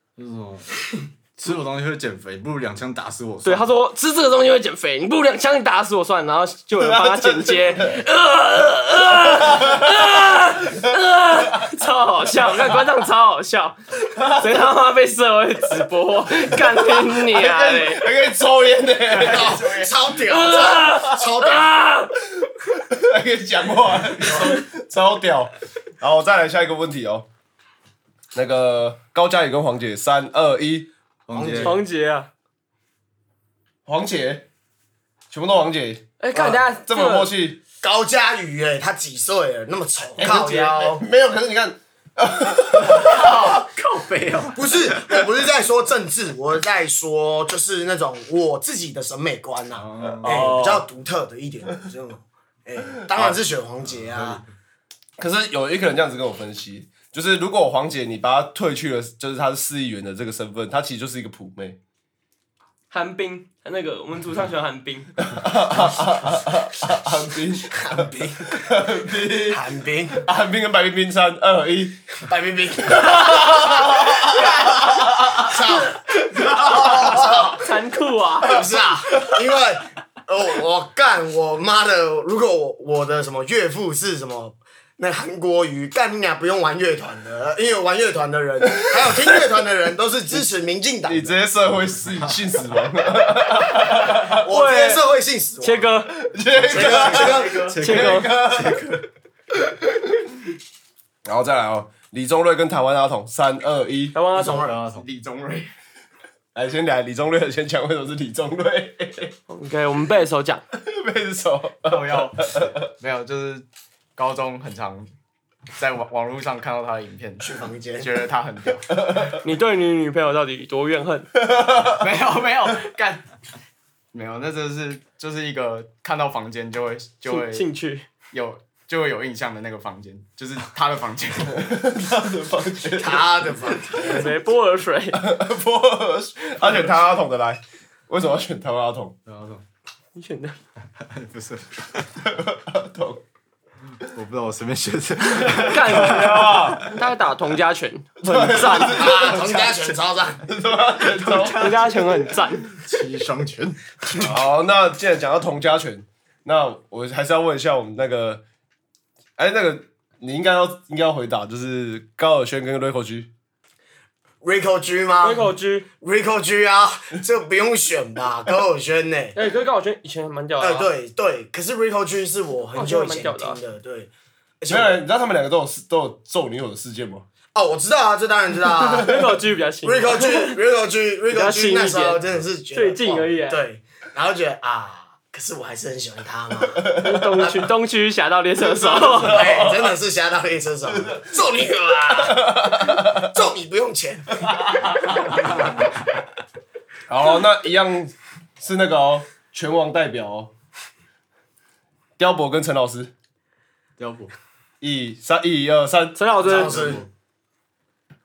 就是什么吃我东西会减肥，不如两枪打死我算对，了。他说吃这个东西会减肥，你不如两枪打死我算了，然后就有人帮他剪接，呃呃啊呃呃，超好笑，那观众超好笑，谁他妈被社会直播干你你啊嘞！还可以抽烟的，哦超屌，啊超超屌，啊还可以讲话，超屌。好，我再来下一个问题哦。那个高佳宇跟黄姐，三二一，王杰，黄杰啊，黄姐，全部都黄姐，哎，看大家啊这么有默，契。高佳宇哎，他几岁了？那么丑，哎靠腰。 没有，可是你看，靠背哦，不是，我不是在说政治， 我在说就是那种我自己的审美观呐、啊，哎、比较独特的一点，这种，哎、当然是选黄杰啊，可是有一个人这样子跟我分析，就是如果黄姐你把她退去了，就是她是市议员的这个身份，她其实就是一个普妹。韩冰，那个我们主唱喜欢韩冰，韩冰，韩冰，韩冰，韩冰，韩冰跟白冰冰三二一，白冰冰，残酷啊！不是啊，因为哦，我干我妈的，如果我我的什么岳父是什么。那韩国瑜干你俩不用玩乐团的，因为玩乐团的人，还有听乐团的人，都是支持民进党的你。直接社会性性死亡，我直接社会性死亡。切哥，这切个 割，切割，切哥，然后再来哦，李宗瑞跟台湾阿童三二一，台湾阿总童，二，李宗瑞，来先来李宗瑞先讲为什么是李宗 瑞， OK，我们背手讲，为什么？ 我要 没有，就是高中很常在网网络上看到他的影片，去房间。觉得他很 屌，你对你女朋友到底多怨恨？没有没有干。没有，那真的是就是一个看到房间就会就会兴兴趣，有就会有印象的那个房间，就是他的房间。他的房间，他的房没波尔水，波尔水他选台湾阿童的来，为什么要选台湾阿童？ 然后说你选的 不是懂。我不知道，我随便选的。干什么？他打童家拳，很赞，啊，童家拳超赞，童家拳很赞。七伤拳，好，那既然讲到童家拳，那我还是要问一下我们那个，哎，那个你应该要应该要回答，就是高尔宣跟 Rico G， Rico G 吗 Rico G， ？Rico G 啊，这不用选吧？高尔轩呢？哎，哥高晓轩以前还蛮屌的哎，啊，对对，可是 Rico G 是我很久以前哦这个蛮听屌的，对。而且虽哎然你知道他们两个都有事都有揍女友的事件吗？哦，我知道啊，这当然知道啊。 ，Rico G 比较新， Rico G，Rico 比较 G，Rico 新 G，一点那时候真的是觉得最近而已哇对，然后觉得啊，可是我还是很喜欢他嘛。东区东区侠盗猎车手， 哎，真的是侠盗猎车手，揍你了啦！揍你不用钱。好，啊那一样是那个哦，拳王代表哦，刁博跟陈老师，要不一三一二三，陈老张老师，师，